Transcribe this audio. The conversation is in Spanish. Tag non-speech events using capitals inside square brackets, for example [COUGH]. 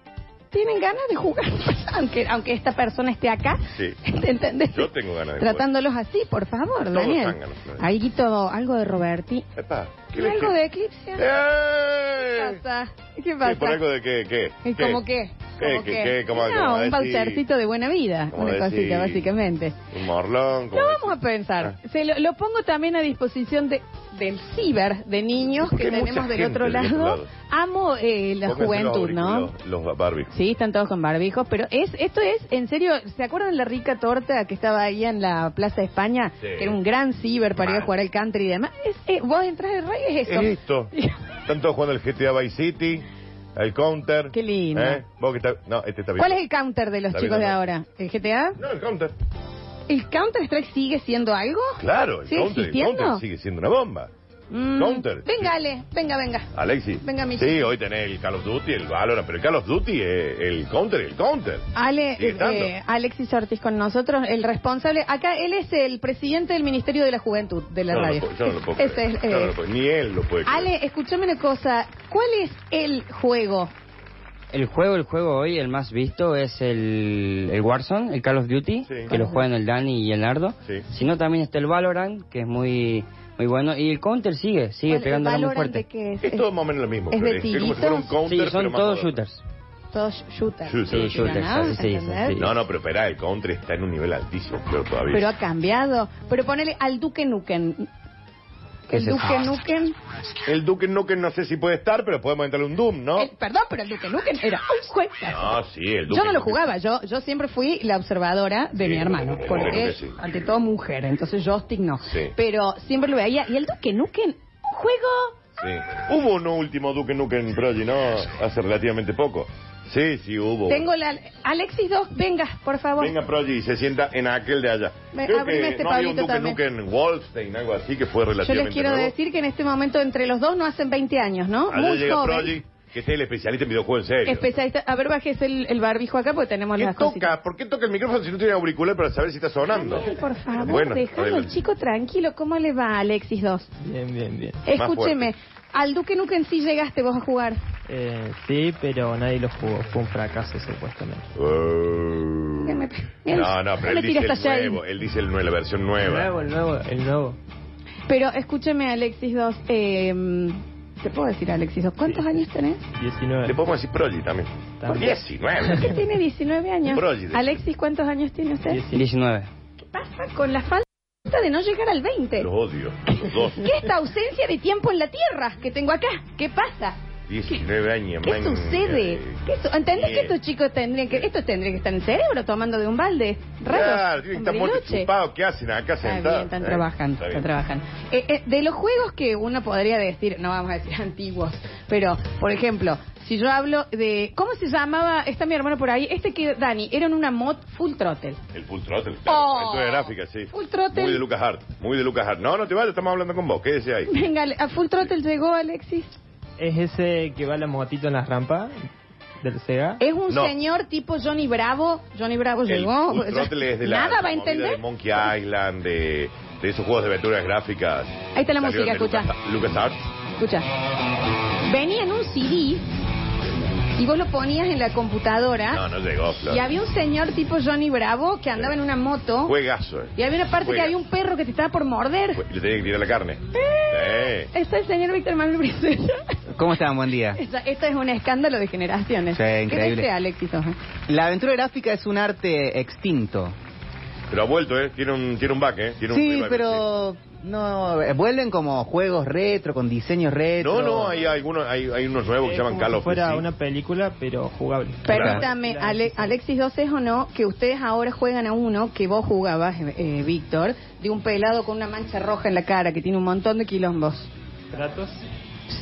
Tienen ganas de jugar, [LAUGHS] aunque, aunque esta persona esté acá. Sí. [LAUGHS] ¿Te entendés? Yo tengo ganas de jugar. Tratándolos así, por favor, Todos Daniel. zánganos, Florencia. Ahí Guito, algo de Roberti. Epa, ¿Y le- algo de Eclipse? ¿Qué ¡Eh! pasa? ¿Qué ¿Qué, ¿Por pasa? algo de qué? ¿Qué? ¿Y ¿Cómo qué? ¿Qué? ¿Cómo ¿Qué? ¿Qué? ¿Cómo- no, cómo un decir? vouchercito de buena vida, ¿Cómo una decir? cosita, básicamente. Un morlón. Lo ¿cómo vamos a decir? pensar. Se lo, lo pongo también a disposición de, del ciber de niños Porque que hay mucha tenemos del gente otro del otro lado. lado. Amo eh, la Pónganse juventud, los ¿no? auriculares, Los barbijos. Sí, están todos con barbijos, pero es esto es, en serio, ¿se acuerdan la rica torta que estaba ahí en la Plaza de España? Sí. Que era un gran ciber para ir a Mal. jugar al country y demás. Es, eh, vos entras de rey, es eso. Es [LAUGHS] esto. Están todos jugando el GTA Vice City, el Counter. Qué lindo. ¿Eh? ¿Vos que está... No, este está bien. ¿Cuál es el counter de los Está chicos de bien, ¿no? ahora? ¿El GTA? No, el Counter. ¿El Counter Strike sigue siendo algo? Claro, el ¿Sigue Counter. El existiendo? Counter sigue siendo una bomba. Mm, Counter. Venga, Ale, venga, venga. Alexis. Venga, mi Sí, hoy tenés el Call of Duty, el Valorant, pero el Call of Duty, eh, el Counter, el Counter. Ale, Sigue estando. eh, Alexis Ortiz con nosotros, el responsable. Acá él es el presidente del Ministerio de la Juventud de Yo la no lo radio. puedo- yo no lo puedo [LAUGHS] Ese creer. es, Yo no eh, lo puedo- Ni él lo puede creer. Ale, escúchame una cosa. ¿Cuál es el juego? El juego, el juego hoy, el más visto es el, el Warzone, el Call of Duty, Sí. que lo juegan el Dani y el Nardo. Sí. Si no, también está el Valorant, que es muy muy bueno. Y el Counter sigue, sigue ¿Cuál- pegándole muy Valorant de fuerte. qué es? Es todo más o menos lo mismo. ¿Es de Flores. como si fuera un tiritos? Counter, sí, pero son más todos moderno. shooters. Todos shooters. Shooters. Sí, Shooters, ¿no? así se dice, ¿Entendés? sí. No, no, pero esperá, el Counter está en un nivel altísimo, Flor, todavía. Pero ha cambiado. Pero ponele al Duque Nuken. ¿Qué es El eso? Duque Nuken. El Duke Nukem no sé si puede estar, pero podemos entrarle un Doom, ¿no? el- perdón, pero el Duque Nuken era un juego. No, sí, el Duke Eh, Yo no lo Nukem. jugaba, yo yo siempre fui la observadora de Sí, mi hermano, claro porque que sí. ante todo mujer, entonces yo Stig no. Sí. Pero siempre lo veía. Y el Duque Nukem, un juego. Sí. Hubo un último Duke Nukem Prodigy, ¿no? Hace relativamente poco. Sí, sí, hubo. Tengo la. Alexis 2, venga, por favor. Oh. Venga, Prodigy, se sienta en aquel de allá. Ve, Creo abrime que este no había un pablito Duke también. Nukem Wolfstein, algo así, que fue yo les relativamente quiero nuevo. decir que en este momento entre los dos no hacen 20 años, ¿no? Allá Muy llega joven. Prodigy, que este es el especialista en videojuegos en serio. Especialista. A ver, bajese el, el barbijo acá porque tenemos ¿Qué las toca? cositas. ¿Por qué toca el micrófono si no tiene auricular para saber si está sonando? Ay, por favor, Bueno, dejalo al adelante. chico tranquilo. ¿Cómo le va a Alexis 2? Bien, bien, bien. Escúcheme, fuerte. al Duque Nukem sí llegaste vos a jugar. Eh, sí, pero nadie lo jugó. Fue un fracaso, supuestamente. Ya me- mira, Oh. No, no, ya pero me él dice el tiraste allá ahí. nuevo, él dice el nuevo, la versión El nueva. nuevo, el nuevo, el nuevo. Pero escúcheme, Alexis 2. Eh, ¿Te puedo decir, Alexis 2? ¿Cuántos Sí. años tenés? 19. Le podemos decir Prodigy también. También. 19. Tiene 19 años. Prodigy. Alexis, ¿cuántos años tiene usted? 19. ¿Qué pasa con la falta de no llegar al 20? Los odio. Los dos. ¿Qué esta ausencia de tiempo en la Tierra que tengo acá? ¿Qué pasa? 19 años, ¿Qué man. sucede? ¿Qué su- ¿Entendés Bien. que estos chicos tendrían que... Estos tendrían que estar en cerebro tomando de un balde? Raros. Claro, tienen que estar en muertos Bariloche. chupados. ¿Qué hacen acá Está sentados? bien, están Eh, trabajando, está están bien. trabajando. Eh, eh, de los juegos que uno podría decir, no vamos a decir [LAUGHS] antiguos, pero, por ejemplo, si yo hablo de... ¿Cómo se llamaba? Está mi hermano por ahí. Este que, Dani, era en una mod full throttle. [LAUGHS] El Full Throttle. Claro, Oh. esto es gráfica, sí. Full Throttle. Muy de Lucas Hart. Muy de Lucas Hart. No, no te vayas, estamos hablando con vos. Quédese ahí. Venga, a full throttle llegó Alexis. ¿Es ese que va la motito en las rampas del Sega? Es un No. señor tipo Johnny Bravo. Johnny Bravo El llegó. Full Throttle es de la Nada va a movida entender. de Monkey Island, de, de esos juegos de aventuras gráficas. Ahí está la Salió música, de Lucas- Lucas Hart. Escucha. Venía en un CD y vos lo ponías en la computadora. No, no llegó, Flor. ¿Ah? Y había un señor tipo Johnny Bravo que andaba en una moto. Juegazo, eh. Y había una parte Juegas. que había un perro que te estaba por morder. Fue- Le tenía que tirar la carne. Eh. Está el señor Víctor Manuel Briceño. [LAUGHS] ¿Cómo están? Buen [LAUGHS] día. Esta- Esto es un escándalo de generaciones. Sí, ¿Qué increíble. dice Alexis? Ojo? La aventura gráfica es un arte extinto. Pero ha vuelto, ¿eh? Tiene un, tiene un back, ¿eh? Tiene un Sí, revival, sí. pero no eh, vuelven como juegos retro con diseños eh, retro. No, no, hay, algunos, hay, hay unos nuevos que Es se llaman como Call si of fuera Duty. una película, pero jugable. Permítame, Claro. Ale- Alexis, ¿dos es o no que ustedes ahora juegan a uno que vos jugabas, eh, eh, Víctor, de un pelado con una mancha roja en la cara que tiene un montón de quilombos? Kratos.